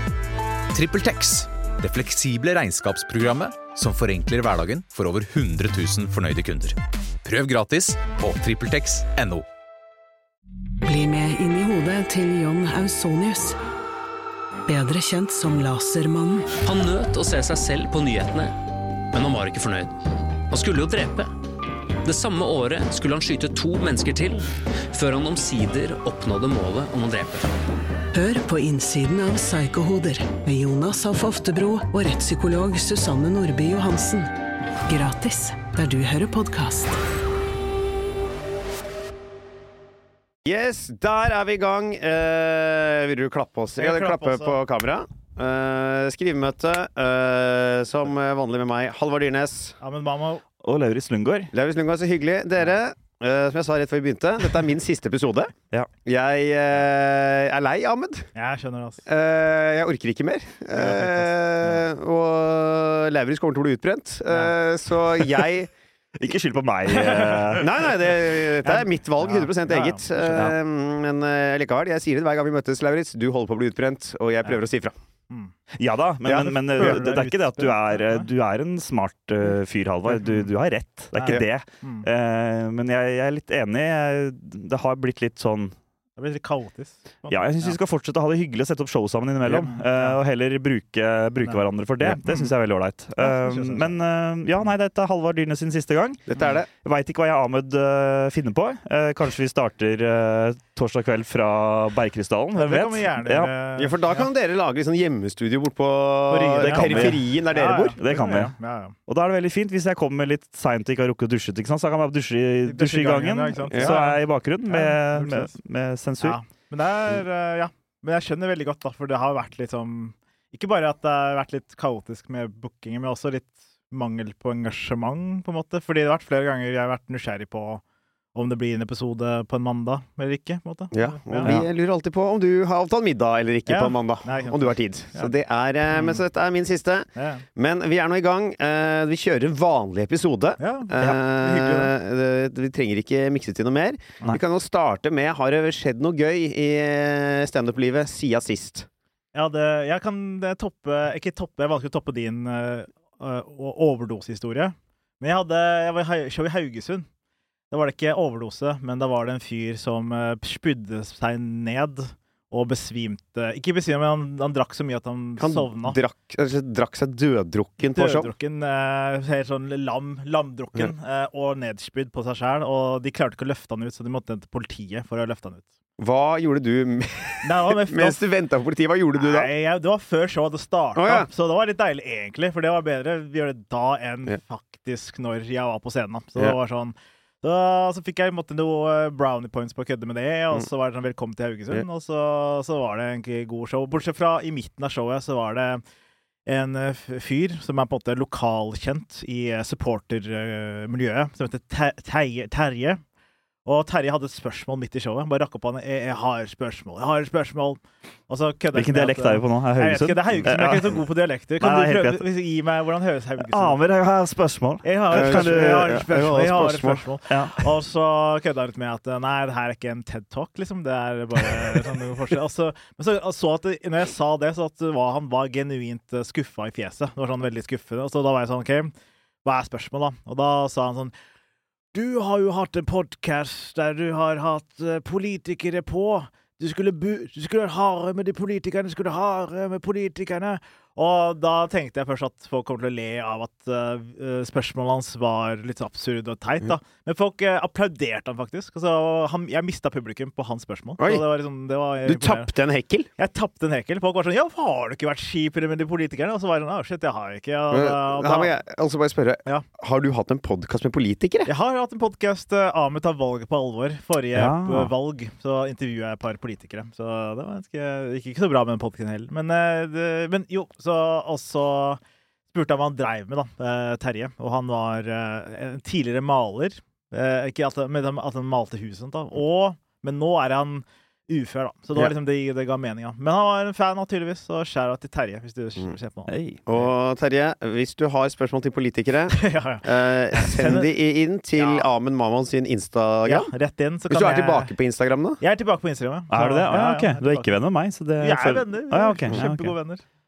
TrippelTex, det fleksible regnskapsprogrammet som forenkler hverdagen for over 100 000 fornøyde kunder. Prøv gratis på TrippelTex.no. Bli med inn i hodet til John Ausonius. Bedre kjent som Lasermannen. Han nøt å se seg selv på nyhetene, men han var ikke fornøyd. Han skulle jo drepe. Det samme året skulle han skyte to mennesker til, før han omsider oppnådde målet om å drepe. Hør på innsiden av Psykohoder med Jonas Alf Oftebro og rettspsykolog Susanne Nordby Johansen. Gratis der du hører podkast. Yes, der er vi i gang. Eh, vil du klappe oss? Jeg Ja, klapper klappe på kamera. Eh, skrivemøte uh, som vanlig med meg, Halvard Dyrnes. Og Lauritz Lundgaard. Lauritz Lundgaard, så hyggelig. Dere, uh, som jeg sa rett før vi begynte, dette er min siste episode. Ja. Jeg eh, er lei, Ahmed. Jeg skjønner det, altså. Eh, jeg orker ikke mer. Eh, og Lauritz kommer til å bli utbrent. Eh, så jeg Ikke skyld på meg. Nei, nei, det, dette er mitt valg. 100 Ja, ja, eget. ja. Men likevel, jeg sier det hver gang vi møtes, Lauritz. Du holder på å bli utbrent, og jeg prøver å si ifra. Mm. Ja da, men, Ja, men, men føler det, det er ikke det at du er, du er en smart uh, fyr, Halvard. Du, du har rett. Det er ikke det. Eh, men jeg, jeg er litt enig. Det har blitt litt sånn Det blir litt kaotisk. Ja, jeg syns vi skal fortsette å ha det hyggelig og sette opp show sammen innimellom. Ja. eh, og heller bruke, bruke hverandre for det. Ja. Det syns jeg er veldig ålreit. Ja, Eh, men eh, ja, nei, dette er Halvard Dyrnes sin siste gang. Dette er det. Jeg veit ikke hva jeg Ahmed eh, finner på. Eh, kanskje vi starter eh, torsdag kveld fra Bergkrystallen. Hvem Det vet? kan vi gjerne Ja. gjøre. Ja, for da kan dere lage liksom hjemmestudio bort på periferien der dere Ja, ja. bor. Det kan vi. Ja, ja. Og da er det veldig fint hvis jeg kommer litt seint og ikke har rukket å dusje, så jeg kan bare dusje i, dusje i gangen. ja. Så er jeg i bakgrunnen med, med, med sensur. Ja. Men det er eh, Ja. Men jeg skjønner veldig godt, da, for det har vært litt sånn Ikke bare at det har vært litt kaotisk med bookingen, men også litt mangel på engasjement, på en måte. Fordi det har vært flere ganger jeg har vært nysgjerrig på om det blir en episode på en mandag eller ikke. på en måte. Ja, og vi lurer alltid på om du har avtalt middag eller ikke Ja. på mandag. Nei. Om du har tid. Så det er, eh, men så dette er min siste. Ja. Men vi er nå i gang. Eh, Vi kjører en vanlig episode. Ja, Eh, vi trenger ikke mikse til noe mer. Nei. Vi kan jo starte med Har det skjedd noe gøy i standup-livet siden sist? Ja, det, jeg kan toppe Ikke toppe, jeg valgte å toppe din uh, overdosehistorie. Men jeg hadde Jeg var i show i Haugesund. Da var det ikke overdose, men da var det en fyr som uh, spydde seg ned og besvimte Ikke besvimte, men han, han drakk så mye at han, Han sovna. drakk, drakk seg døddrukken på show. Døddrukken, eh, helt sånn lam, lamdrukken, eh, og nedspydd på seg sjæl. Og de klarte ikke å løfte han ut, så de måtte til politiet for å løfte han ut. Hva gjorde du Nei, med- mens du venta på politiet? Hva gjorde du da? Nei, jeg, det var før showet hadde starta, oh, ja. så det var litt deilig egentlig. For det var bedre å gjøre det da enn yeah. faktisk når jeg var på scenen. Så yeah. det var sånn da, så fikk jeg måtte, noe brownie points på å kødde med det, og Mm. så var det sånn 'velkommen til Haugesund', og så, så var det egentlig god show. Bortsett fra i midten av showet så var det en eh, fyr som er på en måte lokalkjent i eh, supportermiljøet, som heter Terje. Terje. Og Terje hadde et spørsmål midt i showet. Bare rakk opp han. Jeg, 'Jeg har et spørsmål. Jeg har et spørsmål.' Hvilken dialekt at, er vi på nå? Er jeg vet Haugesund? ikke, det er Haugesund. Jeg er ikke så god på dialekter. Kan Nei, du prøve å gi meg hvordan høres Haugesund ut? Aner, jeg har et spørsmål. Jeg har et Eh, spørsmål. Jeg har et spørsmål. Jeg har et spørsmål. spørsmål. Ja. Og så kødda han litt med at nei, det her er ikke en TED-talk, liksom. Det er bare sånn noe forskjell. Og så, men så så at når jeg sa det, så at var, han var genuint eh, skuffa i fjeset. Det var sånn veldig skuffende. Og så da var jeg sånn OK, hva er spørsmålet, da? Og da sa han sånn Du har jo hatt en podkast der du har hatt eh, politikere på. Du skulle, bu du skulle hardere med de politikerne, du skulle hardere med politikerne. Og da tenkte jeg først at folk kommer til å le av at uh, spørsmålet hans var litt absurd og teit. da. Men folk uh, applauderte han faktisk. Altså, han, jeg mista publikum på hans spørsmål. Oi. Så det var liksom, det var Du tapte en hekkel? Jeg tapte en hekkel. Folk var sånn 'Ja, har du ikke vært skipere med de politikerne?' Og så var jeg sånn 'Å, shit, jeg har ikke'. Og, Men, da, her må jeg altså bare spørre. Ja. Har du hatt en podkast med politikere? jeg har hatt en podkast, uh, Ahmed tar valget på alvor. Forrige Ja. valg så intervjua jeg et par politikere. Så det var det gikk ikke så bra med den podkasten heller. Men, det, men jo, Og så spurte jeg hva han dreiv med, da, eh, Terje. Og han var eh, en tidligere maler. Eh, ikke at, men at han malte huset, da. Og, men nå er han ufør, da. Så det var liksom det, det ga mening. Men han var en fan, naturligvis, tydeligvis. Og skjæra til Terje, hvis du Mm. ser på han. Hei. Og Terje, hvis du har spørsmål til politikere, ja, ja. eh, send de inn til Ja. Amen Mamon sin ja, Instagram. rett inn, så Hvis du er jeg tilbake på Instagram da? Jeg er tilbake på Instagram, ja. Er du det? Ah, ja, ja, ok. Du er ikke venn med meg? Så det, Vi er venner. Vi Ah, ja, er ok. Ja, ok. Kjempegode venner.